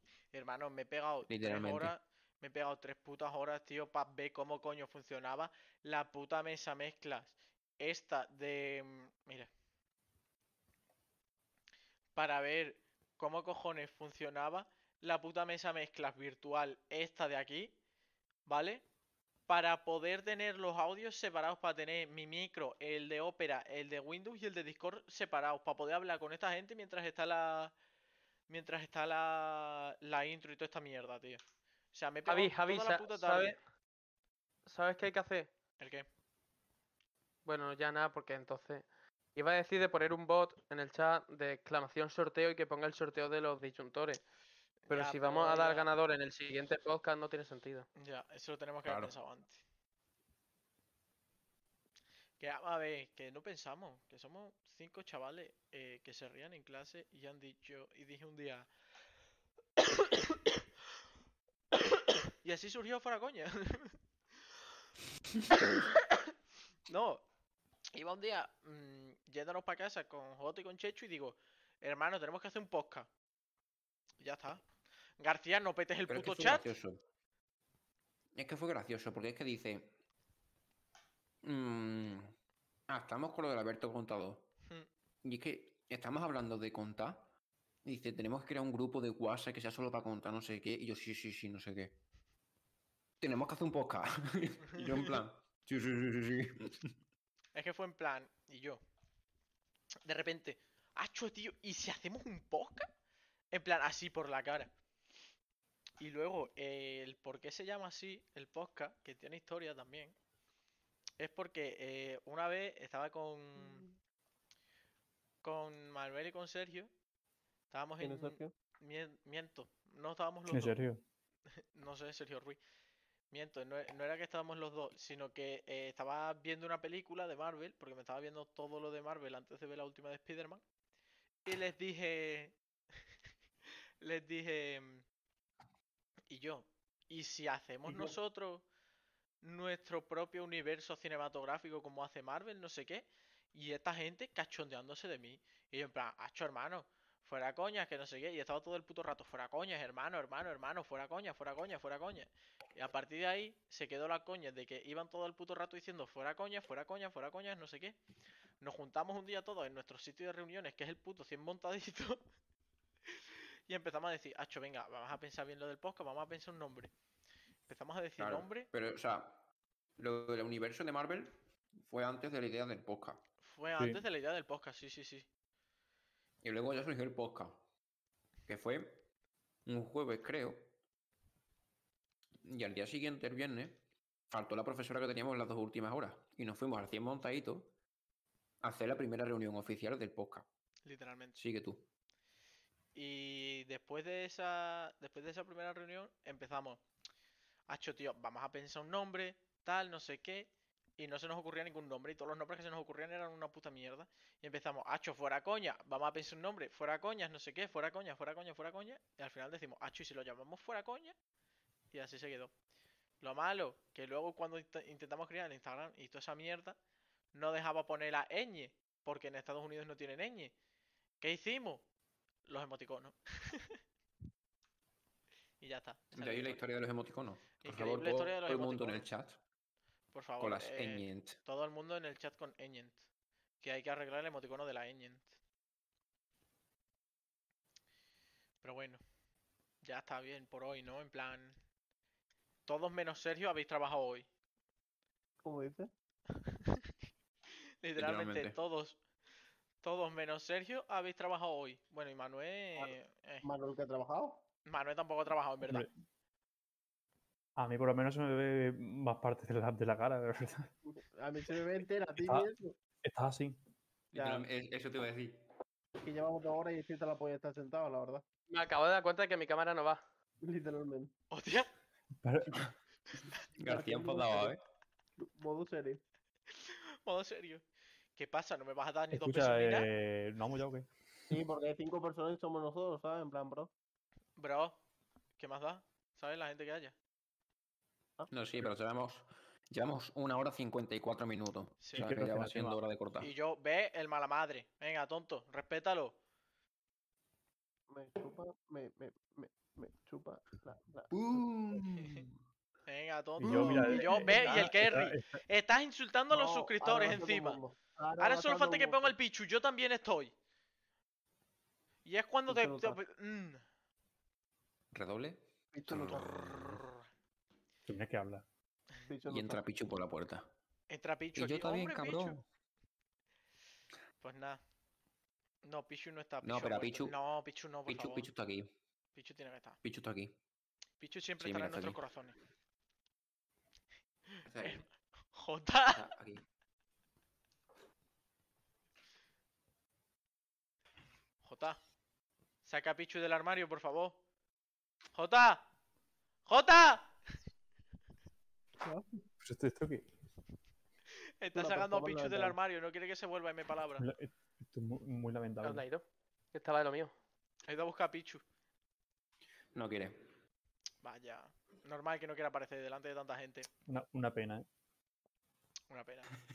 Hermano, me he pegado tres Literalmente. horas. Me he pegado tres putas horas, tío, para ver cómo coño funcionaba la puta mesa mezclas. Esta de... mm, Mira. Para ver cómo cojones funcionaba la puta mesa mezclas virtual, esta de aquí, ¿vale? Para poder tener los audios separados, para tener mi micro, el de Opera, el de Windows y el de Discord separados, para poder hablar con esta gente mientras está la... Mientras está la, la intro y toda esta mierda, tío. O sea, me he Javi, pegado Javi, toda la sa- puta ¿sabes? tarde. ¿Sabes qué hay que hacer? ¿El qué? Bueno, ya nada, porque entonces. Iba a decir de poner un bot en el chat de exclamación sorteo y que ponga el sorteo de los disyuntores. Pero Ya, si vamos a dar ya- ganador en el siguiente podcast, no tiene sentido. Ya, eso lo tenemos que haber Claro. pensado antes. Que a- a ver, que no pensamos, que somos cinco chavales eh, que se rían en clase y han dicho, y dije un día. y así surgió fuera coña. no, iba un día mm, yéndonos para casa con Joto y con Chechu y digo, hermano, tenemos que hacer un podcast. Ya está. García, no petes el Pero es que puto fue chat. gracioso. Es que fue gracioso, porque es que dice. mm, ah, estamos con lo del Alberto Contador. Hmm. Y es que estamos hablando de contar. y dice, tenemos que crear un grupo de WhatsApp que sea solo para contar no sé qué. Y yo, sí, sí, sí, no sé qué. Tenemos que hacer un podcast. y yo en plan. Sí, sí, sí, sí, sí. Es que fue en plan, y yo. De repente, ¡acho, tío! ¿Y si hacemos un podcast? En plan, así por la cara. Y luego, eh, el por qué se llama así el podcast, que tiene historia también, es porque eh, una vez estaba con. con Manuel y con Sergio. Estábamos en. ¿Quién es Sergio? mien- Miento, no estábamos los ¿En dos. serio? No sé, Sergio Ruiz. Miento, no, e- no era que estábamos los dos, sino que eh, estaba viendo una película de Marvel, porque me estaba viendo todo lo de Marvel antes de ver la última de Spider-Man. Y les dije. les dije. mm, Y yo, ¿y si hacemos nosotros nuestro propio universo cinematográfico como hace Marvel, no sé qué? Y esta gente cachondeándose de mí. Y yo, en plan, hacho hermano, fuera coñas, que no sé qué. Y estaba todo el puto rato, fuera coñas, hermano, hermano, hermano, fuera coñas, fuera coñas, fuera coñas. Y a partir de ahí se quedó la coña de que iban todo el puto rato diciendo fuera coñas, fuera coñas, fuera coñas, no sé qué. Nos juntamos un día todos en nuestro sitio de reuniones, que es el puto 100 montadito. y empezamos a decir, hacho, venga, vamos a pensar bien lo del podcast, vamos a pensar un nombre. Empezamos a decir Claro, nombre, Pero, o sea, lo del universo de Marvel fue antes de la idea del podcast. fue Sí. antes de la idea del podcast, sí, sí, sí. Y luego ya surgió el podcast. Que fue un jueves, creo. Y al día siguiente, el viernes, faltó la profesora que teníamos las dos últimas horas. Y nos fuimos al 100 montaditos a hacer la primera reunión oficial del podcast. Literalmente. Sigue tú. Y después de esa, después de esa primera reunión empezamos. Hacho, tío, vamos a pensar un nombre, tal, no sé qué. Y no se nos ocurría ningún nombre. Y todos los nombres que se nos ocurrían eran una puta mierda. Y empezamos, hacho, fuera coña, vamos a pensar un nombre, fuera coñas, no sé qué, fuera coña, fuera coña, fuera coña. Y al final decimos, hacho, y si lo llamamos fuera coña. Y así se quedó. Lo malo, que luego cuando int- intentamos crear el Instagram y toda esa mierda, no dejaba poner la ñ, porque en Estados Unidos no tienen ñ. ¿Qué hicimos? Los emoticonos. y ya está. esa es De ahí la historia de los emoticonos. Por favor, Increíble todo, historia de los todo el mundo en el emoticonos. chat Por favor, con las eh, Eñent. todo el mundo en el chat con Eñent. Que hay que arreglar el emoticono de la Eñent. Pero bueno, ya está bien por hoy, ¿no? En plan, todos menos Sergio habéis trabajado hoy. ¿Cómo dices? Literalmente, Literalmente. todos. Todos menos Sergio habéis trabajado hoy. Bueno, y Manuel. eh, Manuel que ha trabajado. Manuel tampoco ha trabajado, en verdad. Hombre. A mí por lo menos se me ve más partes de la, de la cara, de verdad. A mí se me ve entera, tío. Ah. y eso. Estás así. Literal- es- Eso te iba a decir. Que llevamos dos horas y siete la polla estar sentado, la verdad. Me acabo de dar cuenta de que mi cámara no va. Literalmente. ¡Hostia! Pero- García García enfadado, Montero. ¿eh? Modo serio. Modo serio. ¿Qué pasa? ¿No me vas a dar ni dos pesos escucha, ni nada? eh, ¿no hemos ya o qué? Sí, porque hay cinco personas y somos nosotros, ¿sabes? En plan, bro. Bro, ¿qué más da? ¿Sabes la gente que haya? No, sí, pero llevamos, llevamos una hora 54 minutos. Sí. o sea, Y creo que que ya va no se siendo va. hora de cortar. Y yo, ve el mala madre. Venga, tonto, respétalo. me chupa, me, me, me, me chupa la, la. Venga, tonto. yo, mira, Y yo, eh, ve, y Ah, nada, el Kerry. está- Estás insultando a los No, suscriptores ahora va todo el encima. mundo. Ahora, va solo todo falta el que mundo. ponga el Pichu, yo también estoy. Y es cuando te. Insulta. te- mm. Redoble Pichu no está. Tenía que hablar. Pichu no y entra está. Pichu por la puerta. Entra Pichu Y yo aquí. también, ¡Hombre, Pichu! cabrón. Pues nada. No, Pichu no está. No, ha pero a vuelto. Pichu- No, Pichu no, por Pichu, favor. Pichu Pichu. está aquí. tiene que estar. Pichu está aquí. Pichu siempre Sí, estará mira, en está nuestros corazones. Está aquí. ¡Jota! Está aquí. ¡Jota! Saca a Pichu del armario, por favor. ¡Jota! ¡Jota! Pues esto, esto que. Está por sacando a favor, la Pichu del verdad. armario, no quiere que se vuelva, y me palabra. la- Esto es muy, muy ¿A ¿Dónde ha lamentable. ido? Que estaba de lo mío. He ido a buscar a Pichu. No quiere. Vaya. Normal que no quiera aparecer delante de tanta gente. Una, una pena, ¿eh? Una pena.